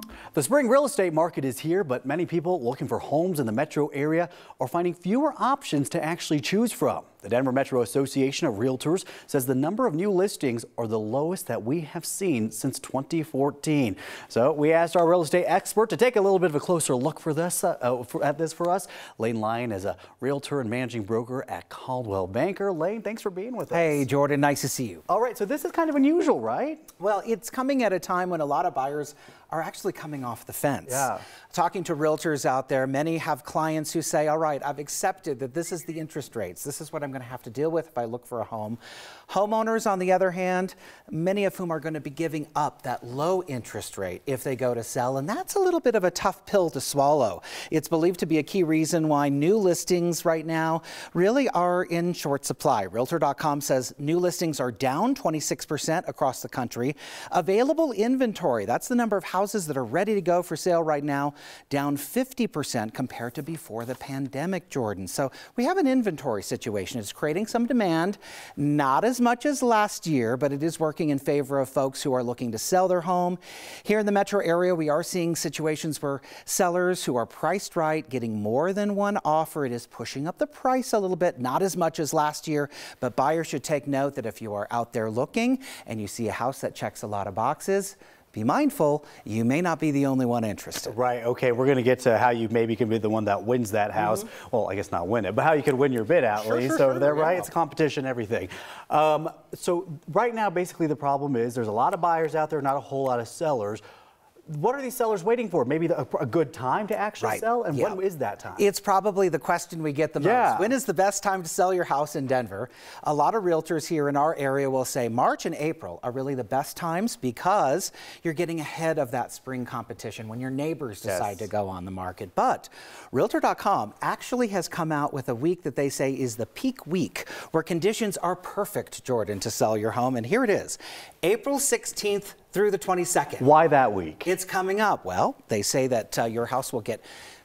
The spring real estate market is here, but many people looking for homes in the metro area are finding fewer options to actually choose from. The Denver Metro Association of Realtors says the number of new listings are the lowest that we have seen since 2014. So we asked our real estate expert to take a little bit of a closer look for this uh, uh for, at this for us. Lane Lyon is a realtor and managing broker at Coldwell Banker. Lane, thanks for being with us. Hey, Jordan, nice to see you. All right, so this is kind of unusual, right? Well, it's coming at a time when a lot of buyers are actually coming off the fence. Yeah. Talking to realtors out there, many have clients who say, all right, I've accepted that this is the interest rates. This is what I'm going to have to deal with if I look for a home. Homeowners, on the other hand, many of whom are going to be giving up that low interest rate if they go to sell, and that's a little bit of a tough pill to swallow. It's believed to be a key reason why new listings right now really are in short supply. Realtor.com says new listings are down 26% across the country. Available inventory, that's the number of houses houses that are ready to go for sale right now, down 50% compared to before the pandemic, Jordan. So we have an inventory situation. It's creating some demand, not as much as last year, but it is working in favor of folks who are looking to sell their home. Here in the metro area, we are seeing situations where sellers who are priced right, getting more than one offer, it is pushing up the price a little bit, not as much as last year, but buyers should take note that if you are out there looking and you see a house that checks a lot of boxes, be mindful, you may not be the only one interested. Right. Okay. We're going to get to how you maybe can be the one that wins that house. Mm -hmm. Well, I guess not win it, but how you can win your bid out, sure, sure, over there, right? It's competition, everything. Um, so right now, basically, the problem is there's a lot of buyers out there, not a whole lot of sellers what are these sellers waiting for? Maybe the, a, a, good time to actually right. sell? And yeah. when is that time? It's probably the question we get the yeah. most. When is the best time to sell your house in Denver? A lot of realtors here in our area will say March and April are really the best times because you're getting ahead of that spring competition when your neighbors decide yes. to go on the market. But Realtor.com actually has come out with a week that they say is the peak week where conditions are perfect, Jordan, to sell your home. And here it is April 16th through the 22nd. Why that week? It's coming up. Well, they say that uh, your house will get